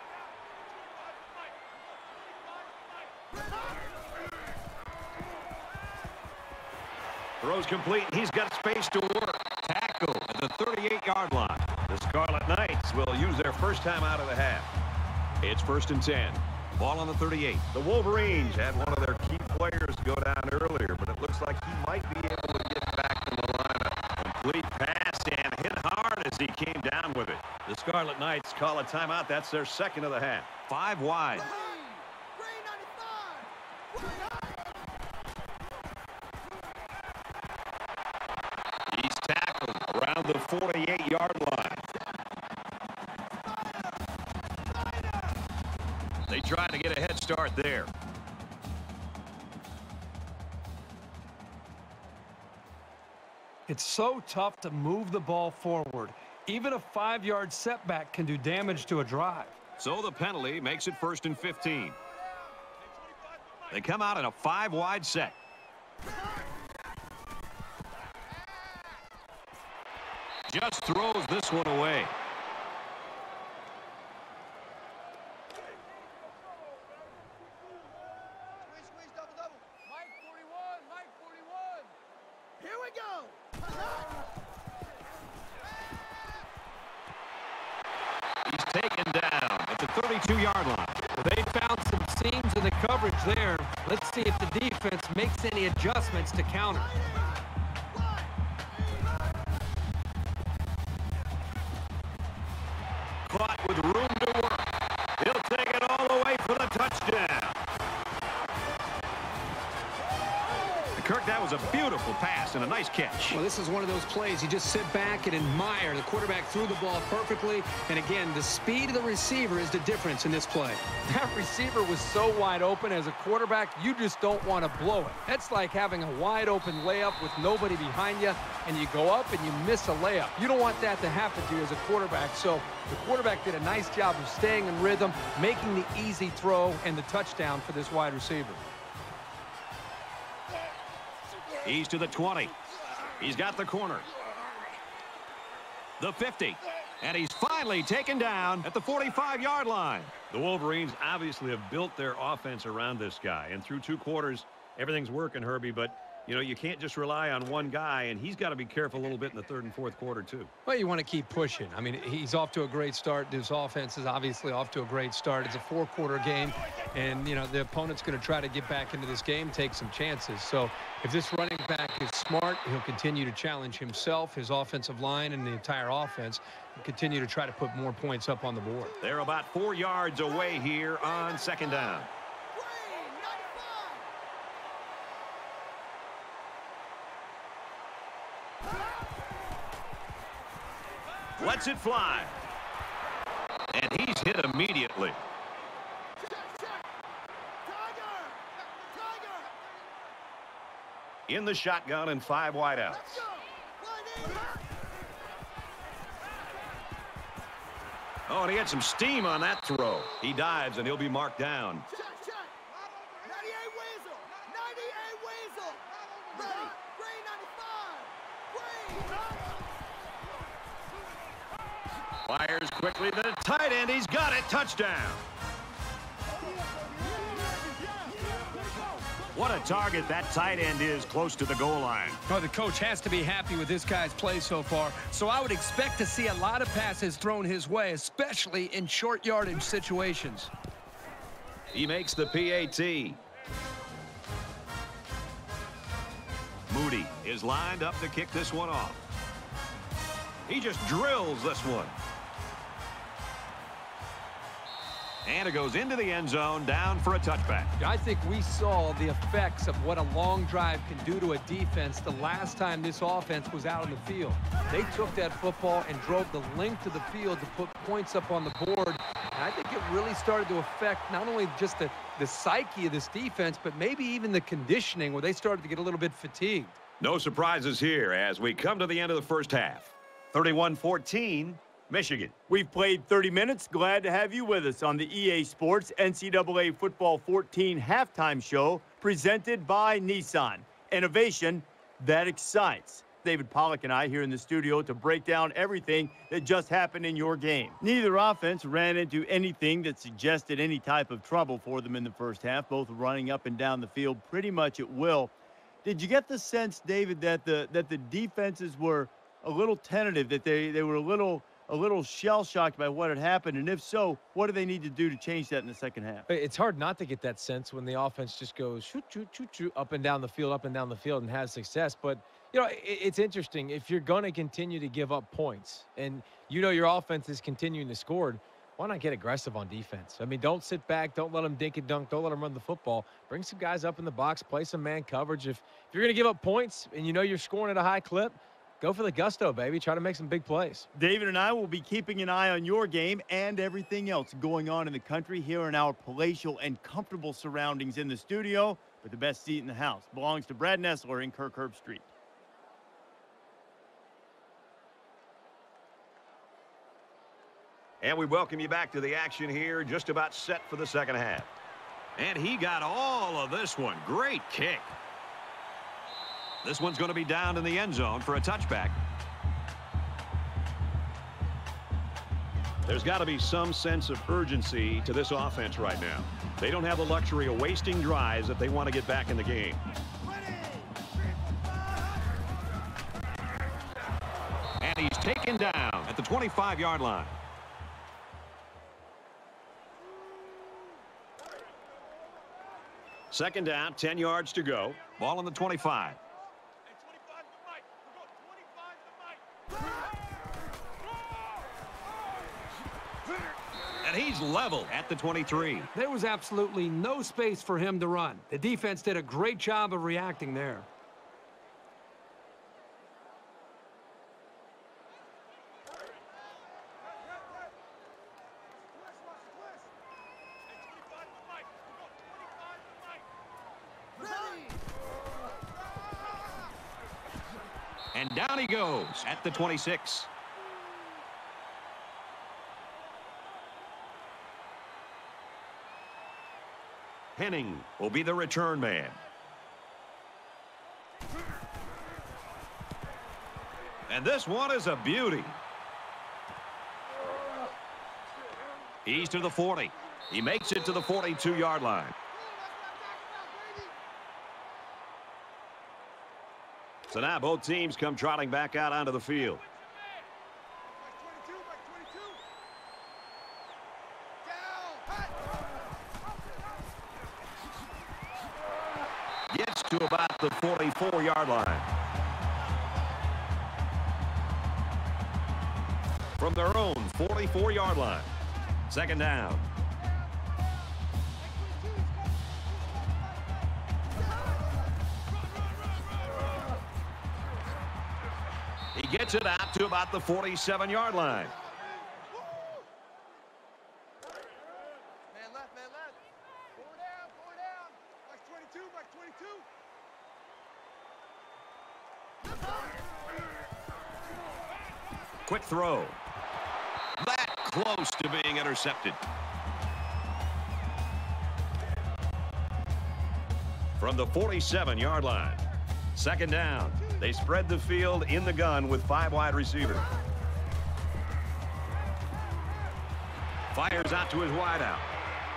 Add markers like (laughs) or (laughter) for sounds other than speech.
throws complete. He's got space to work. Tackle at the 38-yard line. The Scarlet Knights will use their first time out of the half. It's first and 10. Ball on the 38. The Wolverines had one of their key players go down earlier, but it looks like he might be able to get back in the lineup. Complete pass and hit hard as he came down with it. The Scarlet Knights call a timeout. That's their second of the half. Five wide. Green, 95. The 48-yard line. They tried to get a head start there. It's so tough to move the ball forward. Even a five-yard setback can do damage to a drive. So the penalty makes it first and 15. They come out in a five-wide set. Just throws this one away. Squeeze, squeeze, double, double. Mike 41, Mike 41. Here we go. He's taken down at the 32-yard line. They found some seams in the coverage there. Let's see if the defense makes any adjustments to counter. Kirk, that was a beautiful pass and a nice catch. Well, this is one of those plays you just sit back and admire. The quarterback threw the ball perfectly, and again, the speed of the receiver is the difference in this play. (laughs) That receiver was so wide open as a quarterback, you just don't want to blow it. That's like having a wide open layup with nobody behind you, and you go up and you miss a layup. You don't want that to happen to you as a quarterback, so the quarterback did a nice job of staying in rhythm, making the easy throw, and the touchdown for this wide receiver. He's to the 20. He's got the corner. The 50. And he's finally taken down at the 45-yard line. The Wolverines obviously have built their offense around this guy. And through two quarters, everything's working, Herbie. But, you know, you can't just rely on one guy. And he's got to be careful a little bit in the third and fourth quarter, too. Well, you want to keep pushing. I mean, he's off to a great start. This offense is obviously off to a great start. It's a four-quarter game, and, you know, the opponent's going to try to get back into this game, take some chances. So if this running back is smart, he'll continue to challenge himself, his offensive line, and the entire offense, and continue to try to put more points up on the board. They're about four yards away here on second down. Green, 95. Lets it fly. And he's hit immediately. Check, check. Tiger. Tiger. in the shotgun and five wideouts. Oh, and he had some steam on that throw. He dives, and he'll be marked down. Check, check. 98 Weasel. 98 Weasel. Ready. Green 95. Green. Fires quickly to the tight end. He's got it. Touchdown. What a target that tight end is close to the goal line. Oh, the coach has to be happy with this guy's play so far. So I would expect to see a lot of passes thrown his way, especially in short yardage situations. He makes the PAT. Moody is lined up to kick this one off. He just drills this one. And it goes into the end zone, down for a touchback. I think we saw the effects of what a long drive can do to a defense the last time this offense was out on the field. They took that football and drove the length of the field to put points up on the board. And I think it really started to affect not only just the, the psyche of this defense, but maybe even the conditioning where they started to get a little bit fatigued. No surprises here as we come to the end of the first half. 31-14, Michigan. We've played 30 minutes. Glad to have you with us on the EA Sports NCAA Football 14 halftime show presented by Nissan. Innovation that excites. David Pollack and I here in the studio to break down everything that just happened in your game. Neither offense ran into anything that suggested any type of trouble for them in the first half, both running up and down the field pretty much at will. Did you get the sense, David, that the that the defenses were a little tentative, that they, they were a little a little shell shocked by what had happened? And if so, what do they need to do to change that in the second half? It's hard not to get that sense when the offense just goes shoot, shoot, shoot, shoot, up and down the field, up and down the field, and has success. But you know, it, it's interesting if you're going to continue to give up points, and you know your offense is continuing to score. Why not get aggressive on defense? I mean, don't sit back. Don't let them dink and dunk. Don't let them run the football. Bring some guys up in the box. Play some man coverage. If, if you're going to give up points and you know you're scoring at a high clip, go for the gusto, baby. Try to make some big plays. David and I will be keeping an eye on your game and everything else going on in the country here in our palatial and comfortable surroundings in the studio. But the best seat in the house belongs to Brad Nessler in Kirk Herbstreit. And we welcome you back to the action here, just about set for the second half. And he got all of this one. Great kick. This one's going to be down in the end zone for a touchback. There's got to be some sense of urgency to this offense right now. They don't have the luxury of wasting drives if they want to get back in the game. And he's taken down at the 25-yard line. Second down, 10 yards to go. Ball on the 25. And he's level at the 23. There was absolutely no space for him to run. The defense did a great job of reacting there. And down he goes at the 26. Henning will be the return man. And this one is a beauty. He's to the 40. He makes it to the 42-yard line. So now both teams come trotting back out onto the field. Gets to about the 44-yard line. From their own 44-yard line. Second down. gets it out to about the 47-yard line. Quick throw. That close to being intercepted. From the 47-yard line. Second down. They spread the field in the gun with five wide receivers. Fires out to his wideout.